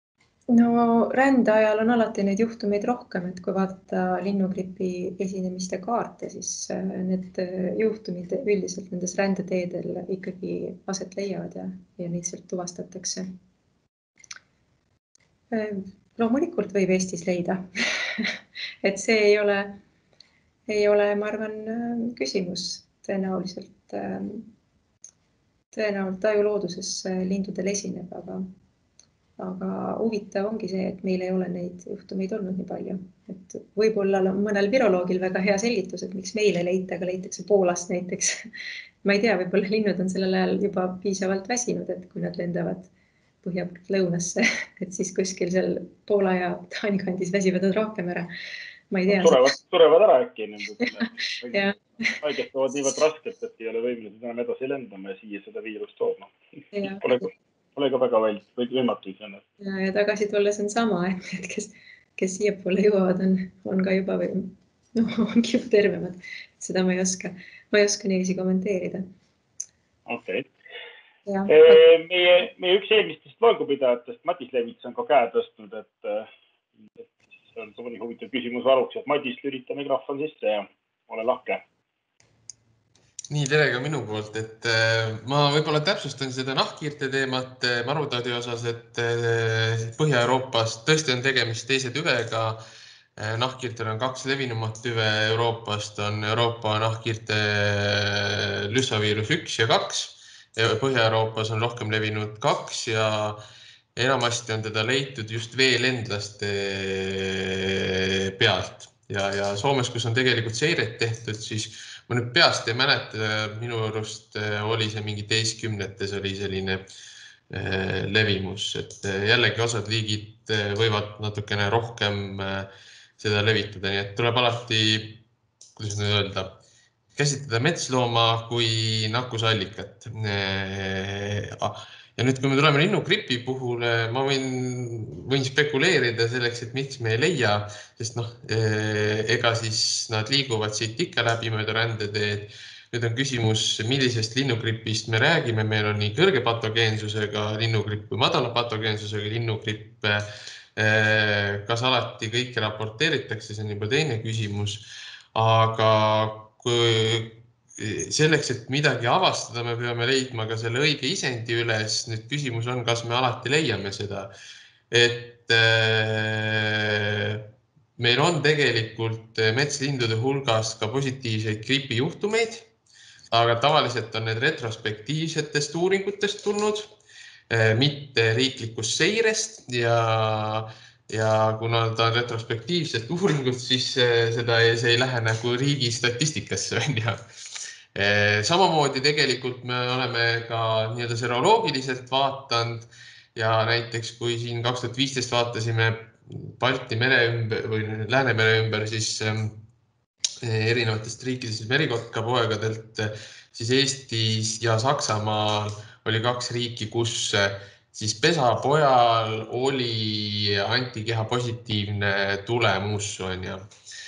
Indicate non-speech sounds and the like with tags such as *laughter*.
no rände ajal on alati neid juhtumeid rohkem, et kui vaadata linnugripi esinemiste kaarte, siis äh, need äh, juhtumid üldiselt nendes rändeteedel ikkagi aset leiavad ja, ja neid sealt tuvastatakse. Äh, loomulikult võib Eestis leida. *laughs* Et see ei ole, ei ole, ma arvan, küsimus. Tõenäoliselt, tõenäoliselt ajulooduses lindudel esineb, aga aga huvitav ongi see, et meil ei ole neid juhtumeid olnud nii palju, et võib-olla on mõnel viroloogil väga hea selgitus, et miks meil ei leita, aga leitakse Poolast näiteks. *laughs* ma ei tea, võib-olla linnud on sellel ajal juba piisavalt väsinud, et kui nad lendavad põhja poolt lõunasse, *laughs* et siis kuskil seal Poola ja Taani kandis väsivad nad rohkem ära. ma ei tea. surevad, surevad ära äkki nendel *laughs* haigestuvad niivõrd raskelt, et ei ole võimelised enam edasi lendama ja siia seda viirust tooma. *laughs* Pole, pole ka väga väl-, võimatu iseenesest. ja, ja tagasi tulles on sama, et need, kes, kes siiapoole jõuavad, on, on ka juba või noh, ongi juba tervemad. seda ma ei oska, ma ei oska niiviisi kommenteerida. okei okay. Meie, meie üks eelmistest loengupidajatest, Madis Levits on ka käe tõstnud, et, et see on mõni huvitav küsimus varuks, et Madis, lülita mikrofon sisse ja ole lahke nii, tere ka minu poolt, et äh, ma võib-olla täpsustan seda nahkhiirte teemat äh, marutaudi osas, et äh, Põhja-Euroopas tõesti on tegemist teise tüvega. nahkhiirtel on kaks levinumat tüve Euroopast on Euroopa nahkhiirte lüssaviirus üks ja kaks. Põhja-Euroopas on rohkem levinud kaks ja enamasti on teda leitud just veelendlaste pealt. Ja, ja Soomes, kus on tegelikult seiret tehtud, siis ma nüüd peast ei mäleta, minu arust äh, oli see mingi teistkümnetes oli selline äh, levimus, et äh, jällegi osad liigid võivad natukene rohkem seda levitada, nii et tuleb alati, kuidas nüüd öelda, käsitleda metslooma kui nakkusallikat ja nüüd, kui me tuleme linnugripi puhul, ma võin, võin spekuleerida selleks, et miks me ei leia, sest noh, ega siis nad liiguvad siit ikka läbi mööda rändeteed. nüüd on küsimus, millisest linnugripist me räägime, meil on nii kõrge patogeensusega linnugripp kui madala patogeensusega linnugripp. kas alati kõike raporteeritakse, see on juba teine küsimus. aga selleks, et midagi avastada, me peame leidma ka selle õige isendi üles. nüüd küsimus on, kas me alati leiame seda, et meil on tegelikult metslindude hulgas ka positiivseid gripijuhtumeid, aga tavaliselt on need retrospektiivsetest uuringutest tulnud, mitte riiklikust seirest ja, ja kuna ta on retrospektiivset uuringut, siis seda, see ei lähe nagu riigi statistikasse, *laughs* onju samamoodi tegelikult me oleme ka nii-öelda seroloogiliselt vaadanud ja näiteks kui siin kaks tuhat viisteist vaatasime Balti mere ümber või Läänemere ümber, siis ähm, erinevatest riikidest merikotkapoegadelt, siis Eestis ja Saksamaal oli kaks riiki, kus siis pesapojal oli antikeha positiivne tulemus, onju.